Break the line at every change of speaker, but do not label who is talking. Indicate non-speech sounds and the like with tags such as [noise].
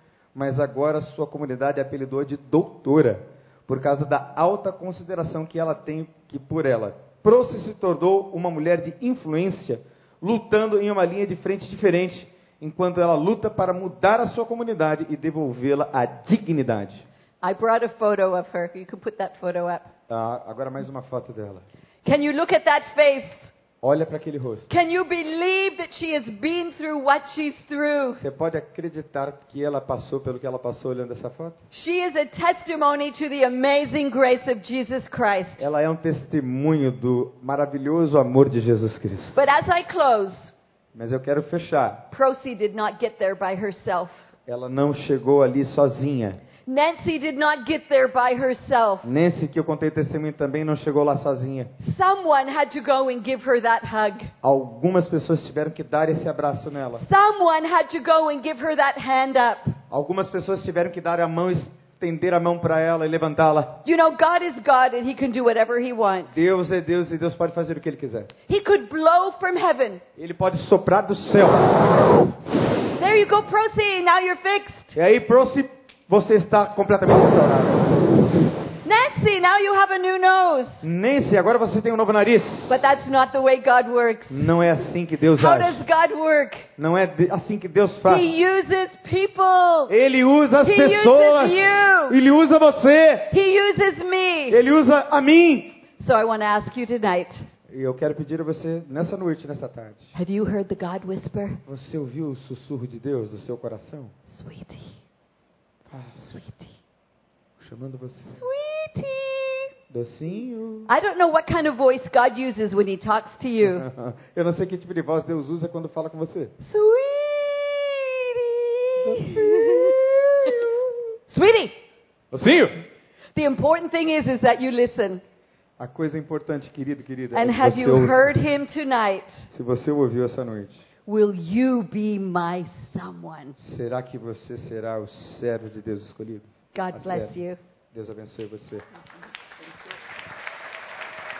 mas agora sua comunidade a apelidou de doutora, por causa da alta consideração que ela tem que por ela. Proce se tornou uma mulher de influência, lutando em uma linha de frente diferente, enquanto ela luta para mudar a sua comunidade e devolvê-la à dignidade.
I brought a photo of her. You can put that photo up.
Ah, agora mais uma foto dela.
Can you look at that face?
Olha para aquele rosto.
Can you believe that she has been through what she's through?
Você pode acreditar que ela passou pelo que ela passou olhando essa foto?
She is a testimony to the amazing grace of Jesus Christ.
Ela é um testemunho do maravilhoso amor de Jesus Cristo.
But as I close,
Mas eu quero fechar
Prosy did not get there by herself.
Ela não chegou ali sozinha.
Nancy did not get there by herself.
Nancy, que eu contei o testemunho também, não chegou lá sozinha.
Someone had to go and give her that hug.
Algumas pessoas tiveram que dar esse abraço nela.
Someone had to go and give her that hand up.
Algumas pessoas tiveram que dar a mão, estender a mão para ela e levantá-la.
You know, God is God and He can do whatever He wants.
Deus é Deus e Deus pode fazer o que Ele quiser.
He could blow from heaven.
Ele pode soprar do céu.
There you go, Procy, now you're fixed.
E aí, Procy, você está completamente restaurado.
Nancy, now you have a new nose.
Nancy, agora você tem um novo nariz.
But that's not the way God works.
Não é assim que Deus
How
age.
does God work?
Não é de- assim que Deus faz.
He uses people.
Ele usa as
He
pessoas.
uses you.
Ele usa você.
He uses me.
Ele usa a mim.
So I want to ask you tonight
E eu quero pedir a você, nessa noite, nessa tarde,
have you heard the God whisper?
você ouviu o sussurro de Deus do seu coração?
Sweetie, sweetie,
Chamando você.
sweetie.
Docinho. [laughs]
I don't know what kind of voice God uses when He talks
[laughs]
to you.
Eu não sei que tipo de voz Deus usa quando fala com você.
Sweetie. [laughs] Sweetie.
Docinho!
The important thing is is that you listen.
A coisa importante, querido, querida,
And
é
have
que
you
você ouça.
heard him tonight?
Se você o ouviu essa noite,
Will you be my someone?
será que você será o servo de Deus escolhido?
God
A
bless
serva.
you.
Deus abençoe você.